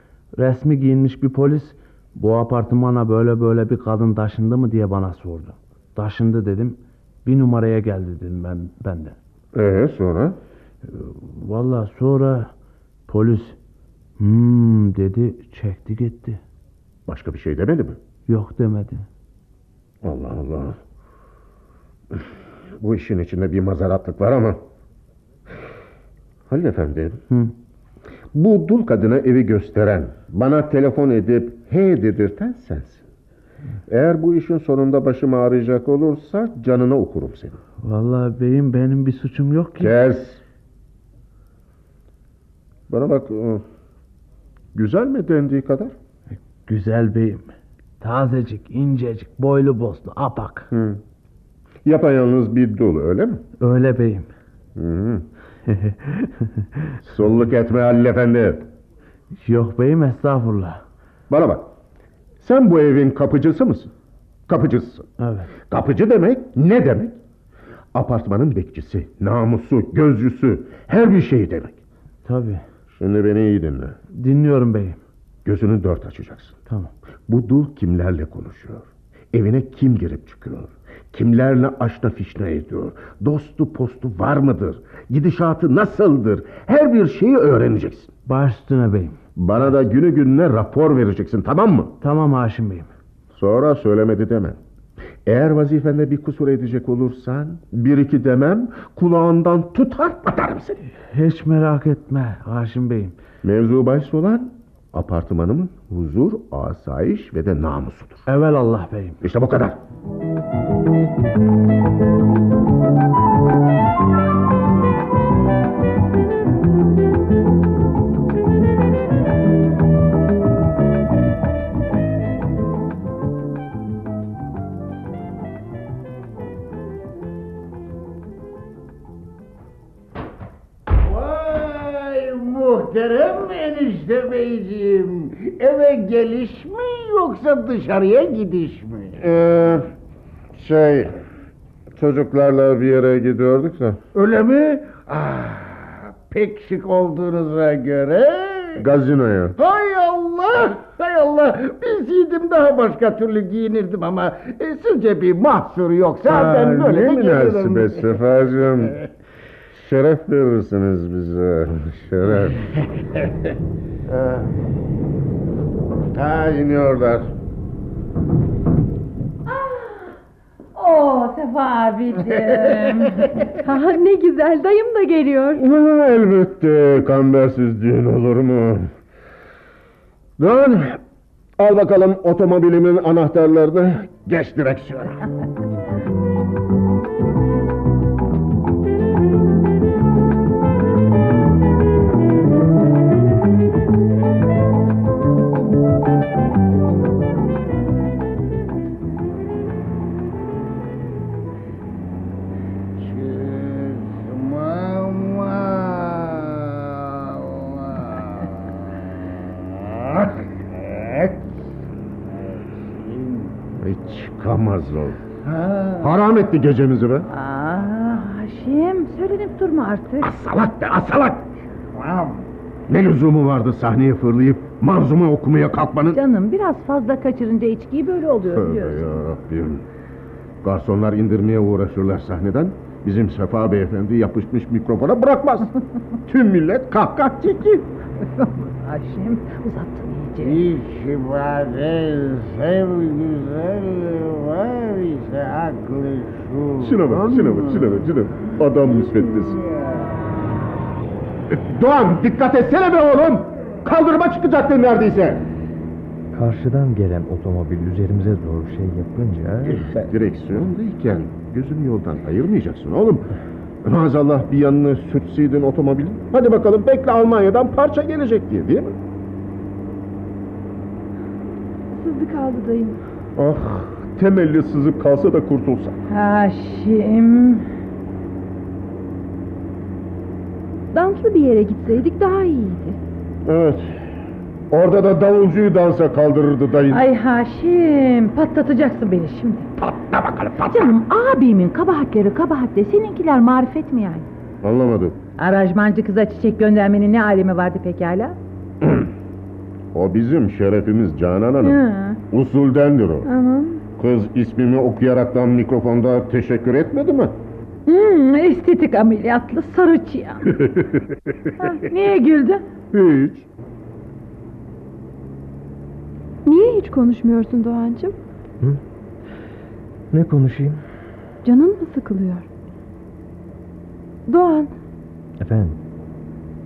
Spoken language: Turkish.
Resmi giyinmiş bir polis bu apartmana böyle böyle bir kadın taşındı mı diye bana sordu. Taşındı dedim. Bir numaraya geldi dedim ben, ben de. Ee sonra? Valla sonra polis hmm dedi çekti gitti. Başka bir şey demedi mi? Yok demedi. Allah Allah. Bu işin içinde bir mazaratlık var ama. Halil efendi. Hı. Bu dul kadına evi gösteren, bana telefon edip he dedirten sensin. Eğer bu işin sonunda başım ağrıyacak olursa canına okurum seni. Vallahi beyim benim bir suçum yok ki. Kes. Bana bak. e, Güzel mi dendiği kadar? Güzel beyim. Tazecik, incecik, boylu boslu, apak. Hı. Yapayalnız bir dul öyle mi? Öyle beyim. Hı. Solluk etme Halil efendi. Yok beyim estağfurullah. Bana bak. Sen bu evin kapıcısı mısın? Kapıcısın. Evet. Kapıcı demek ne demek? Apartmanın bekçisi, namusu, gözcüsü, her bir şey demek. Tabii. Şimdi beni iyi dinle. Dinliyorum beyim. Gözünü dört açacaksın. Tamam. Bu dul kimlerle konuşuyor? Evine kim girip çıkıyor? Kimlerle aşna fişne ediyor? Dostu postu var mıdır? Gidişatı nasıldır? Her bir şeyi öğreneceksin. Baş üstüne beyim. Bana da günü gününe rapor vereceksin tamam mı? Tamam Haşim beyim. Sonra söylemedi deme. Eğer vazifende bir kusur edecek olursan bir iki demem kulağından tutar atarım seni. Hiç merak etme Haşim beyim. Mevzu bahis olan apartmanımın huzur, asayiş ve de namusudur. Evel Allah beyim. İşte bu kadar. Enişte beyciğim. Eve geliş mi yoksa dışarıya gidiş mi? Ee, şey, çocuklarla bir yere gidiyorduk da. Öyle mi? Ah, pek şık olduğunuza göre... Gazinoya. Hay Allah! Hay Allah! Bilseydim daha başka türlü giyinirdim ama e, sizce bir mahsur yoksa ben böyle de ne gelirim. münasebet Sefacığım. Şeref verirsiniz bize. Şeref. ha iniyorlar. Oo Sefa abicim. Ha, ne güzel dayım da geliyor. Ha, elbette kambersiz düğün olur mu? Dön. Al bakalım otomobilimin anahtarlarını. Geç direksiyona. Haram etti gecemizi be. Aa Haşim söylenip durma artık. Salak be asalak. Ne lüzumu vardı sahneye fırlayıp manzumu okumaya kalkmanın? Canım biraz fazla kaçırınca içkiyi böyle oluyor Tövbe biliyorsun. yarabbim. Garsonlar indirmeye uğraşırlar sahneden. Bizim Sefa beyefendi yapışmış mikrofona bırakmaz. Tüm millet kahkah çekir. Haşim uzattın iyice. İş var, sev güzel var ise aklı şu. Şuna bak, şuna bak, şuna bak, şuna bak. Adam müsveddesi. Doğan dikkat etsene be oğlum. Kaldırıma çıkacaktın neredeyse. Karşıdan gelen otomobil üzerimize doğru şey yapınca... Direksiyondayken gözünü yoldan ayırmayacaksın oğlum. Maazallah bir yanını sürtseydin otomobilin. Hadi bakalım bekle Almanya'dan parça gelecek diye değil mi? Sızdı kaldı dayım. Ah temelli sızıp kalsa da kurtulsa. Haşim. Danslı bir yere gitseydik daha iyiydi. Evet. Orada da davulcuyu dansa kaldırırdı dayın. Ay Haşim patlatacaksın beni şimdi. Patla bakalım patla. Canım abimin kabahatleri kabahatle seninkiler marifet mi yani? Anlamadım. Arajmancı kıza çiçek göndermenin ne alemi vardı pekala? O bizim şerefimiz Canan Hanım. Hı. Usuldendir o. Aman. Kız ismimi okuyaraktan mikrofonda teşekkür etmedi mi? Hmm, estetik ameliyatlı sarı çıyan. Ha, Niye güldün? Hiç. Niye hiç konuşmuyorsun Doğancığım? Ne konuşayım? Canın mı sıkılıyor? Doğan, Efendim,